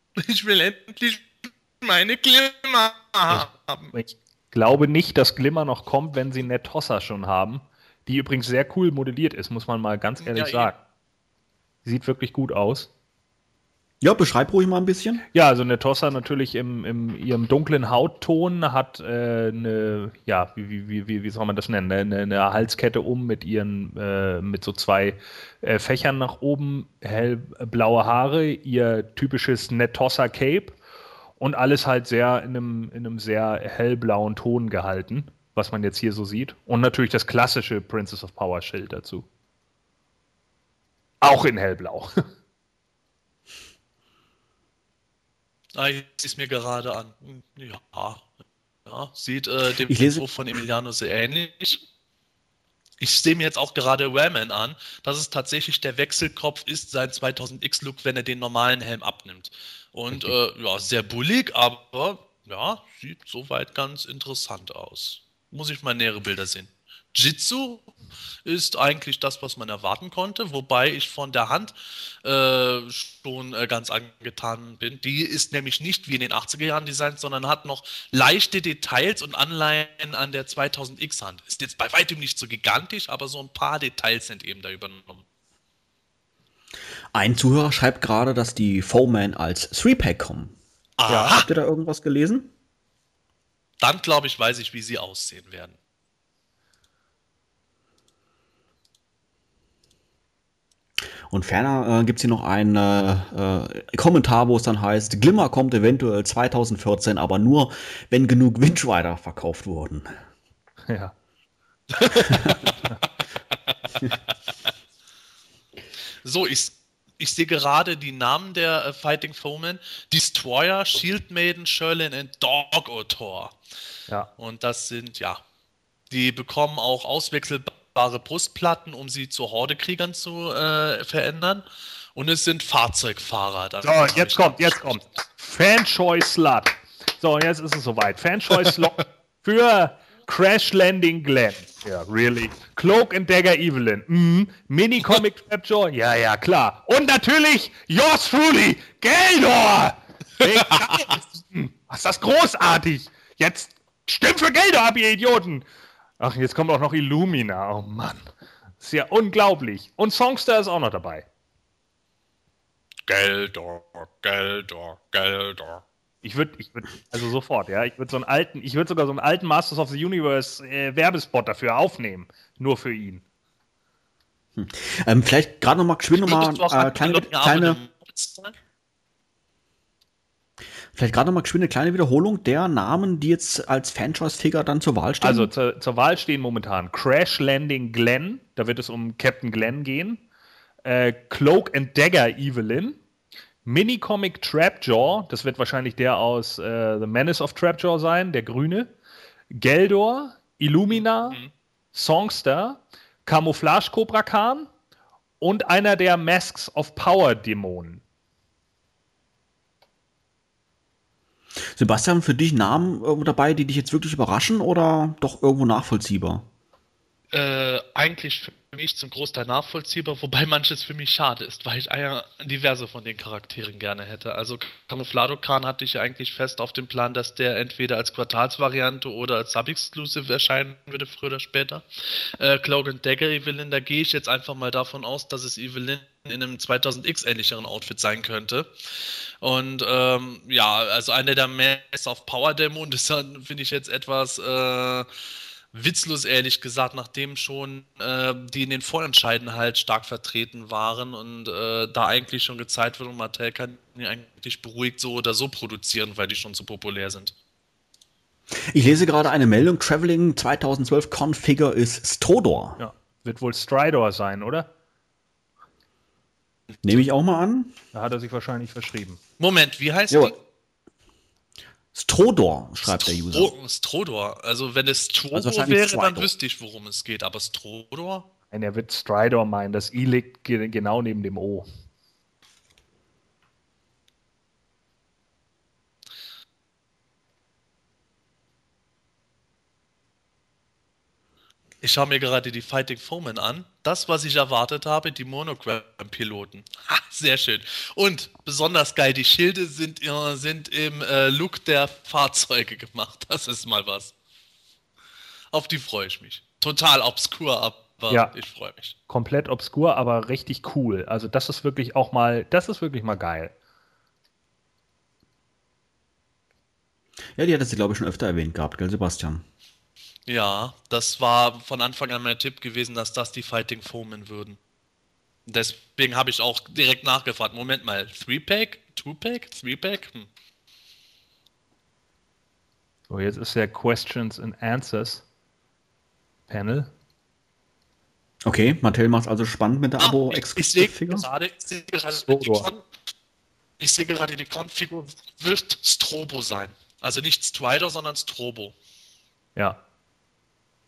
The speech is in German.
Ich will endlich meine Glimmer haben. Ich, ich glaube nicht, dass Glimmer noch kommt, wenn sie Netossa schon haben. Die übrigens sehr cool modelliert ist, muss man mal ganz ehrlich ja, sagen. Sieht wirklich gut aus. Ja, beschreib ruhig mal ein bisschen. Ja, also eine Tossa natürlich im, im ihrem dunklen Hautton hat äh, eine, ja, wie, wie, wie, wie soll man das nennen, eine, eine Halskette um mit ihren, äh, mit so zwei äh, Fächern nach oben, hellblaue Haare, ihr typisches Netossa Cape und alles halt sehr in einem, in einem sehr hellblauen Ton gehalten, was man jetzt hier so sieht. Und natürlich das klassische Princess of Power Schild dazu. Auch in hellblau. Ah, ich sehe es mir gerade an. Hm, ja, ja sieht äh, dem ich lese... von Emiliano sehr ähnlich. Ich sehe mir jetzt auch gerade Wayman an, dass es tatsächlich der Wechselkopf ist, sein 2000X-Look, wenn er den normalen Helm abnimmt. Und äh, ja, sehr bullig, aber ja, sieht soweit ganz interessant aus. Muss ich mal nähere Bilder sehen. Jitsu ist eigentlich das, was man erwarten konnte, wobei ich von der Hand äh, schon äh, ganz angetan bin. Die ist nämlich nicht wie in den 80er Jahren designt, sondern hat noch leichte Details und Anleihen an der 2000X Hand. Ist jetzt bei weitem nicht so gigantisch, aber so ein paar Details sind eben da übernommen. Ein Zuhörer schreibt gerade, dass die Foeman als 3-Pack kommen. Ja, habt ihr da irgendwas gelesen? Dann glaube ich, weiß ich, wie sie aussehen werden. Und ferner äh, gibt es hier noch einen äh, äh, Kommentar, wo es dann heißt, Glimmer kommt eventuell 2014, aber nur, wenn genug Windrider verkauft wurden. Ja. so, ich, ich sehe gerade die Namen der äh, Fighting Foemen. Destroyer, Shield Maiden, Sherlin und Dog Otor. Ja. Und das sind, ja, die bekommen auch auswechselbare tragbare Brustplatten, um sie zu Hordekriegern zu äh, verändern. Und es sind Fahrzeugfahrer. so, jetzt kommt, jetzt kommt. Fanchoy Slut. So, jetzt ist es soweit. Fanchoy Slot für Crash Landing Glenn. Ja, really. Cloak and Dagger Evelyn. Mhm. Mini Comic Trapjaw. Ja, ja, klar. Und natürlich yours truly, Geldor. Was ist das großartig. Jetzt stimmt für Geldor ab, ihr Idioten. Ach, jetzt kommt auch noch Illumina. Oh Mann. ist ja unglaublich. Und Songster ist auch noch dabei. Geldor, Geldor, Geldor. Ich würde, ich würde, also sofort, ja, ich würde so einen alten, ich würde sogar so einen alten Masters of the Universe äh, Werbespot dafür aufnehmen, nur für ihn. Hm. Ähm, vielleicht gerade noch mal geschwind noch mal äh, kleine, kleine, Vielleicht gerade noch mal eine kleine Wiederholung der Namen, die jetzt als Fanchoice-Figure dann zur Wahl stehen. Also zur, zur, Wahl stehen momentan Crash Landing Glenn, da wird es um Captain Glenn gehen, äh, Cloak and Dagger Evelyn, Mini-Comic Trapjaw, das wird wahrscheinlich der aus äh, The Menace of Trapjaw sein, der grüne, Geldor, Illumina, mhm. Songster, Camouflage Cobra Khan und einer der Masks of Power Dämonen. Sebastian, für dich Namen irgendwo dabei, die dich jetzt wirklich überraschen oder doch irgendwo nachvollziehbar? Äh, eigentlich für mich zum Großteil nachvollziehbar, wobei manches für mich schade ist, weil ich diverse von den Charakteren gerne hätte. Also Camouflado Khan hatte ich eigentlich fest auf dem Plan, dass der entweder als Quartalsvariante oder als Sub-Exclusive erscheinen würde, früher oder später. Äh, Cloak and Dagger Evelyn, da gehe ich jetzt einfach mal davon aus, dass es Evelyn in einem 2000X ähnlicheren Outfit sein könnte. Und ähm, ja, also eine der Mass of Power Demo, und das finde ich jetzt etwas äh, witzlos, ehrlich gesagt, nachdem schon äh, die in den Vorentscheiden halt stark vertreten waren und äh, da eigentlich schon gezeigt wird und Mattel kann die eigentlich beruhigt so oder so produzieren, weil die schon so populär sind. Ich lese gerade eine Meldung, Traveling 2012 Configure ist Strodor. Ja, wird wohl Stridor sein, oder? Nehme ich auch mal an. Da hat er sich wahrscheinlich verschrieben. Moment, wie heißt jo. die? Strodor, schreibt Stro der User. Strodor. Also wenn es Strodor also wäre, Stridor. dann wüsste ich, worum es geht. Aber Strodor? Nein, er wird Stridor meinen. Das I liegt genau neben dem O. Ich schaue mir gerade die Fighting Foemen an. Das, was ich erwartet habe, die Monogram-Piloten. Sehr schön. Und besonders geil, die Schilde sind, sind im äh, Look der Fahrzeuge gemacht. Das ist mal was. Auf die freue ich mich. Total obskur, aber ja, ich freue mich. Komplett obskur, aber richtig cool. Also das ist wirklich auch mal, das ist wirklich mal geil. Ja, die hat sie, glaube ich, schon öfter erwähnt gehabt, gell, Sebastian? Ja, das war von Anfang an mein Tipp gewesen, dass das die Fighting Foemen würden. Deswegen habe ich auch direkt nachgefragt. Moment mal, 3-Pack? 2-Pack? 3-Pack? Hm. So, jetzt ist der Questions and Answers Panel. Okay, Mattel macht es also spannend mit der ah, abo ich, ich sehe gerade, gerade, ich sehe gerade die Konfigur wird Strobo sein. Also nicht Strider, sondern Strobo. Ja.